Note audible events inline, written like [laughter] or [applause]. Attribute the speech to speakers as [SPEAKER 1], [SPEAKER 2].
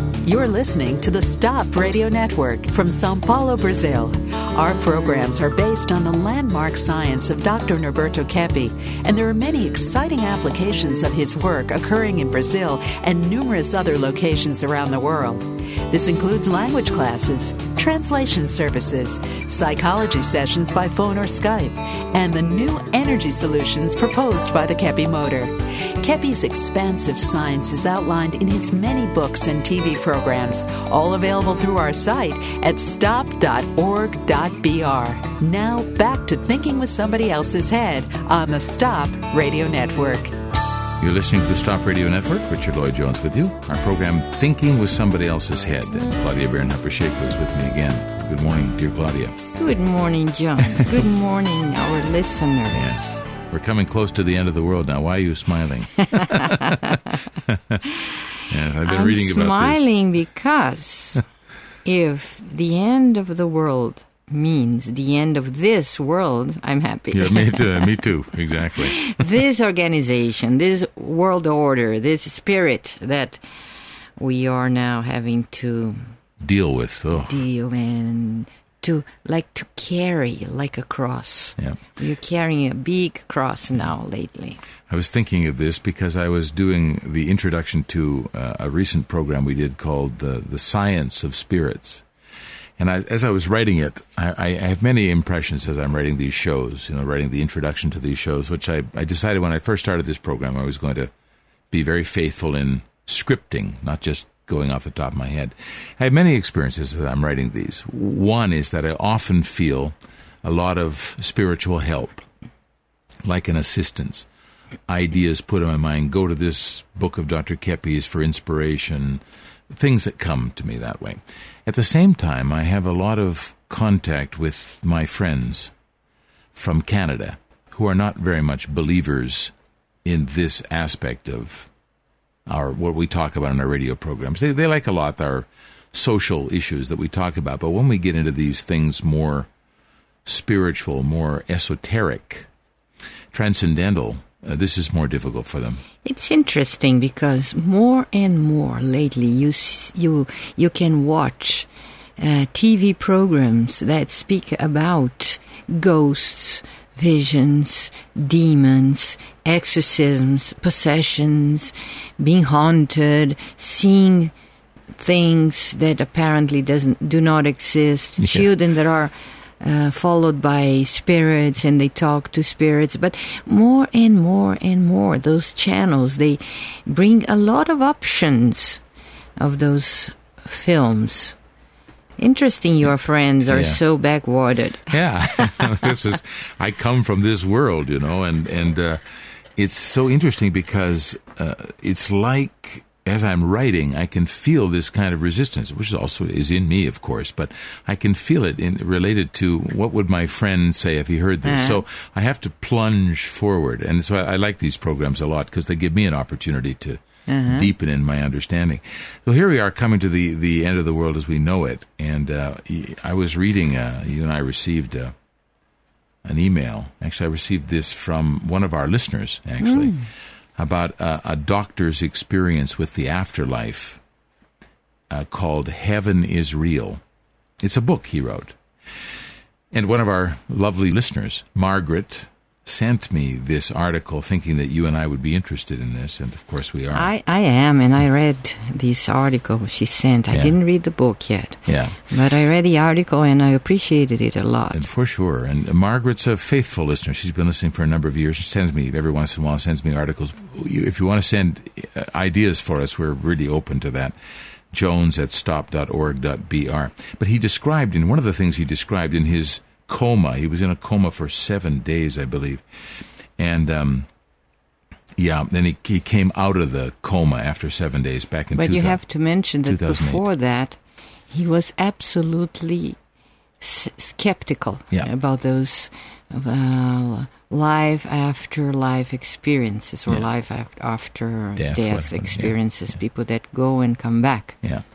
[SPEAKER 1] You're listening to the Stop Radio Network from Sao Paulo, Brazil. Our programs are based on the landmark science of Dr. Norberto Keppe, and there are many exciting applications of his work occurring in Brazil and numerous other locations around the world. This includes language classes, translation services, psychology sessions by phone or Skype, and the new energy solutions proposed by the Keppe Motor. Keppe's expansive science is outlined in his many books and TV programs, all available through our site at stop.org.br. Now back to thinking with somebody else's head on the Stop Radio Network.
[SPEAKER 2] You're listening to the Stop Radio Network. Richard Lloyd Jones with you. Our program, Thinking with Somebody Else's Head. And Claudia Bernhardt Pacheco is with me again. Good morning, dear Claudia.
[SPEAKER 3] Good morning, John. [laughs] Good morning, our listeners.
[SPEAKER 2] Yes. We're coming close to the end of the world now. Why are you smiling? [laughs] yes, I've been
[SPEAKER 3] I'm
[SPEAKER 2] reading about
[SPEAKER 3] smiling because [laughs] if the end of the world means the end of this world, I'm happy.
[SPEAKER 2] Yeah, me too. Me [laughs] too. Exactly.
[SPEAKER 3] this organization, this world order, this spirit that we are now having to
[SPEAKER 2] Deal with. Oh,
[SPEAKER 3] deal and to like to carry like a cross.
[SPEAKER 2] yeah.
[SPEAKER 3] You're carrying a big cross now lately.
[SPEAKER 2] I was thinking of this because I was doing the introduction to uh, a recent program we did called uh, The Science of Spirits. And I, as I was writing it, I, I have many impressions as I'm writing these shows, you know, writing the introduction to these shows, which I, I decided when I first started this program I was going to be very faithful in scripting, not just going off the top of my head. I have many experiences as I'm writing these. One is that I often feel a lot of spiritual help, like an assistance. Ideas put in my mind, go to this book of Dr. Keppe's for inspiration, things that come to me that way. At the same time, I have a lot of contact with my friends from Canada who are not very much believers in this aspect of our what we talk about in our radio programs. They they like a lot our social issues that we talk about, but when we get into these things more spiritual, more esoteric, transcendental, uh, this is more difficult for them.
[SPEAKER 3] It's interesting because more and more lately you you you can watch uh, TV programs that speak about ghosts, visions, demons, exorcisms, possessions, being haunted, seeing things that apparently doesn't do not exist,
[SPEAKER 2] Yeah.
[SPEAKER 3] children that are uh, followed by spirits and they talk to spirits but more and more and more those channels they bring a lot of options of those films interesting your friends are
[SPEAKER 2] Yeah.
[SPEAKER 3] so backwatered [laughs]
[SPEAKER 2] Yeah, [laughs] this is. I come from this world, you know, and and uh, it's so interesting because uh, it's like as I'm writing, I can feel this kind of resistance, which also is in me, of course, but I can feel it in, related to what would my friend say if he heard this. So I have to plunge forward, and so I, I like these programs a lot because they give me an opportunity to. Deepen in my understanding. So here we are coming to the, the end of the world as we know it. And uh, I was reading, uh, you and I received uh, an email. Actually, I received this from one of our listeners, actually, about uh, a doctor's experience with the afterlife uh, called Heaven is Real. It's a book he wrote. And one of our lovely listeners, Margaret, sent me this article thinking that you and I would be interested in this. And of course, we are.
[SPEAKER 3] I, I am and i read this article she sent i
[SPEAKER 2] Yeah.
[SPEAKER 3] didn't read the book yet
[SPEAKER 2] yeah.
[SPEAKER 3] but i read the article and i appreciated it a lot
[SPEAKER 2] And for sure. And Margaret's a faithful listener. She's been listening for a number of years. She sends me every once in a while. Sends me articles. If you want to send uh, ideas for us, we're really open to that. Jones at stop.org.br. But he described in one of the things he described in his coma. He was in a coma for seven days, I believe, and um, Yeah, then he, he came out of the coma after seven days back in
[SPEAKER 3] But you have to mention that before that, he was absolutely s- skeptical
[SPEAKER 2] Yeah.
[SPEAKER 3] about those uh, life after life experiences or
[SPEAKER 2] Yeah.
[SPEAKER 3] life after
[SPEAKER 2] Death,
[SPEAKER 3] death,
[SPEAKER 2] whatever, yeah,
[SPEAKER 3] experiences, people that go and come back.
[SPEAKER 2] Yeah.